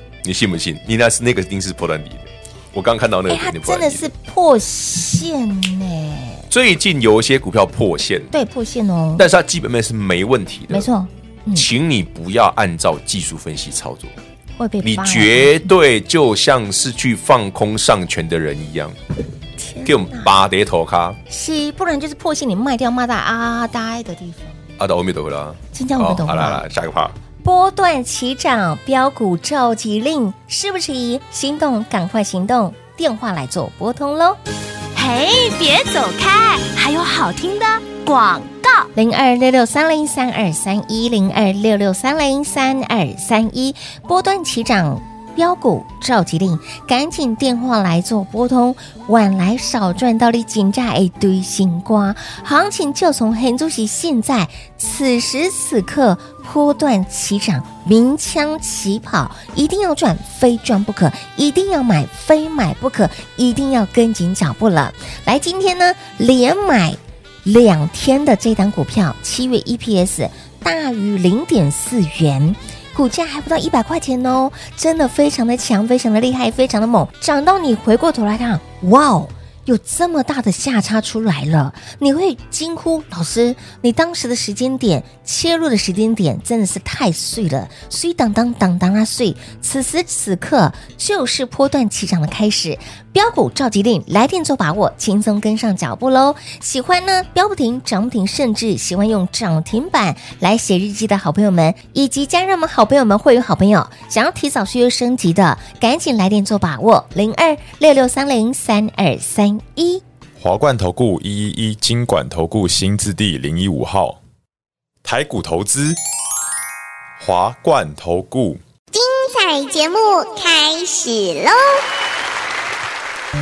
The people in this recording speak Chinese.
你信不信？你那是那个一定是破断底的。我刚看到那个哎，肯它定破真断的底是。破线呢，最近有一些股票破线，对，破线哦，但是它基本面是没问题的。没，错，嗯请你不要按照技术分析操作，会被你扒绝对就像是去放空上权的人一样，天给我们哪拔跌头咖是，不然就是破线你卖掉骂大啊呆的地方，啊！到后面都会啦。真叫我们懂哦好啦吗？啦，下一个趴。波段起涨，标股召集令，是不是？心动，赶快行动，电话来做拨通喽，嘿，别走开，还有好听的广告。零二六六三零三二三一零二六六三零三二三一，波段起涨。标股召集令，赶紧电话来做拨通，晚来少赚到你哦紧价一堆新瓜，行情就从很主席现在此时此刻波段起涨，鸣枪起跑，一定要赚，非赚不可，一定要买，非买不可，一定要跟紧脚步了。来，今天呢，连买两天的这档股票，七月 EPS 大于零点四元。股价还不到一百块钱哦，真的非常的强，非常的厉害，非常的猛，涨到你回过头来看，哇哦，有这么大的价差出来了，你会惊呼老师，你当时的时间点切入的时间点真的是太碎了，碎当当当当啊碎！此时此刻就是波段起涨的开始，标股召集令，来电做把握，轻松跟上脚步喽！喜欢呢标不停涨不停，甚至喜欢用涨停板来写日记的好朋友们，以及加入我们好朋友们会员好朋友，想要提早续约升级的，赶紧来电做把握，零二六六三零三二三一。华冠投顾一一一金管投顾新字第零一五号，台股投资，华冠投顾。彩节目开始喽！